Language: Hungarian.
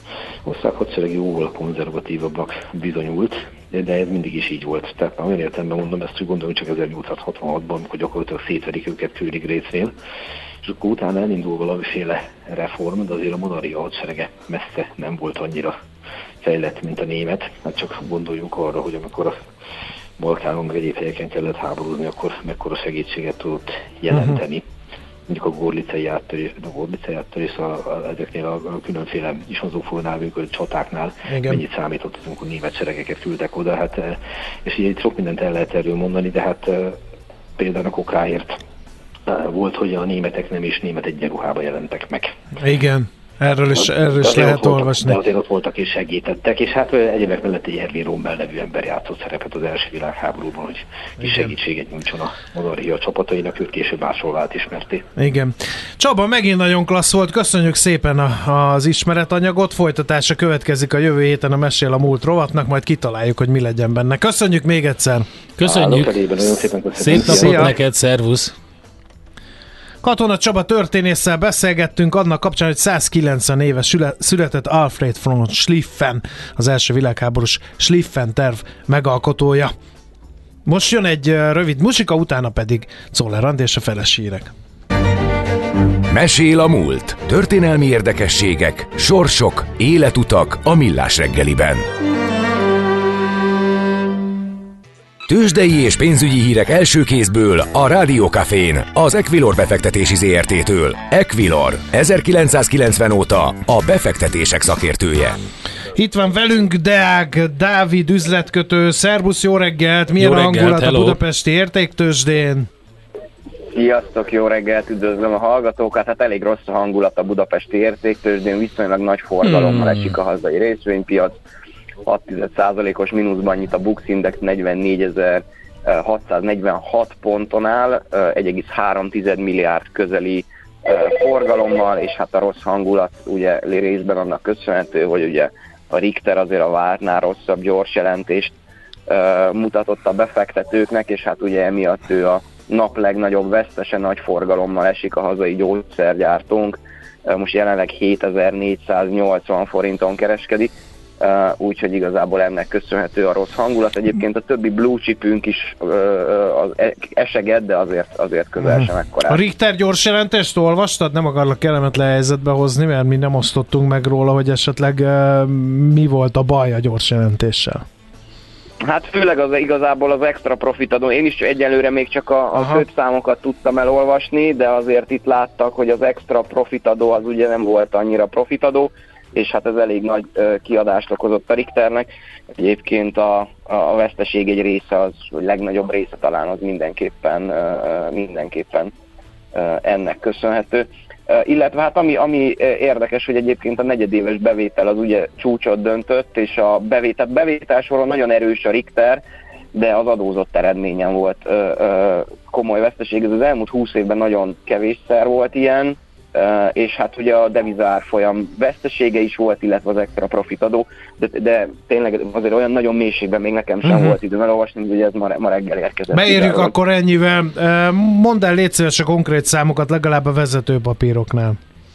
osztrák hadsereg jóval konzervatívabbak bizonyult, de ez mindig is így volt. Tehát olyan értelemben mondom ezt, hogy gondolom csak 1866-ban, amikor gyakorlatilag szétverik őket König részén, és akkor utána elindul valamiféle reform, de azért a monarchia hadserege messze nem volt annyira fejlett, mint a német. Hát csak gondoljunk arra, hogy amikor a Balkánon meg egyéb helyeken kellett háborúzni, akkor mekkora segítséget tudott jelenteni. Uh-huh mondjuk a gorlicei áttörés, a gorlicei áttörés a, a, ezeknél a, a különféle isonzófónál, a csatáknál Igen. mennyit számított, amikor német seregeket küldtek oda, hát, és így sok mindent el lehet erről mondani, de hát például a kokáért volt, hogy a németek nem is német egyenruhába jelentek meg. Igen. Erről is, erről is lehet voltak, olvasni. De azért ott voltak és segítettek, és hát egyébként mellett egy Ervin Rommel nevű ember játszott szerepet az első világháborúban, hogy kis segítséget nyújtson a monarchia csapatainak, őt később máshol vált ismerté. Igen. Csaba, megint nagyon klassz volt, köszönjük szépen a, az ismeretanyagot, folytatása következik a jövő héten a Mesél a múlt rovatnak, majd kitaláljuk, hogy mi legyen benne. Köszönjük még egyszer! Köszönjük! Állok, szépen köszönjük. Szép napot Szia. neked, szervusz! Katona Csaba történésszel beszélgettünk annak kapcsán, hogy 190 éve született Alfred von Schliffen, az első világháborús Schliffen terv megalkotója. Most jön egy rövid musika, utána pedig Czollerand és a felesírek. Mesél a múlt. Történelmi érdekességek, sorsok, életutak a millás reggeliben. Tőzsdei és pénzügyi hírek első kézből a Rádiókafén, az Equilor befektetési ZRT-től. Equilor, 1990 óta a befektetések szakértője. Itt van velünk Deák Dávid üzletkötő. Szerbusz, jó reggelt! Milyen jó reggelt, hangulat hello. a budapesti értéktősdén? Sziasztok, jó reggelt, üdvözlöm a hallgatókat. Hát elég rossz a hangulat a budapesti értéktősdén, viszonylag nagy forgalommal hmm. esik a hazai részvénypiac 6%-os mínuszban nyit a Bux Index 44.646 ponton áll, 1,3 milliárd közeli forgalommal, és hát a rossz hangulat ugye részben annak köszönhető, hogy ugye a Richter azért a várnál rosszabb gyors jelentést mutatott a befektetőknek, és hát ugye emiatt ő a nap legnagyobb vesztese nagy forgalommal esik a hazai gyógyszergyártónk, most jelenleg 7480 forinton kereskedik, úgyhogy igazából ennek köszönhető a rossz hangulat. Egyébként a többi blue chipünk is az e, eseged, de azért, azért közel sem ekkora. A Richter gyors jelentést olvastad? Nem akarlak kellemetlen helyzetbe hozni, mert mi nem osztottunk meg róla, hogy esetleg mi volt a baj a gyors jelentéssel. Hát főleg az igazából az extra profitadó. Én is egyelőre még csak a, a főbb számokat tudtam elolvasni, de azért itt láttak, hogy az extra profitadó az ugye nem volt annyira profitadó és hát ez elég nagy kiadást okozott a Richternek. Egyébként a, a veszteség egy része, az a legnagyobb része talán az mindenképpen, mindenképpen ennek köszönhető. Illetve hát ami, ami érdekes, hogy egyébként a negyedéves bevétel az ugye csúcsot döntött, és a bevétel, bevétel soron nagyon erős a Richter, de az adózott eredményen volt ö, ö, komoly veszteség. Ez az elmúlt 20 évben nagyon kevésszer volt ilyen, és hát ugye a devizár folyam vesztesége is volt, illetve az extra profitadó, de, de tényleg azért olyan nagyon mélységben még nekem sem uh-huh. volt időm elolvasni, hogy ez ma, ma reggel érkezett. Beérjük akkor ennyivel. Mondd el légy szíves a konkrét számokat legalább a vezetőpapíroknál.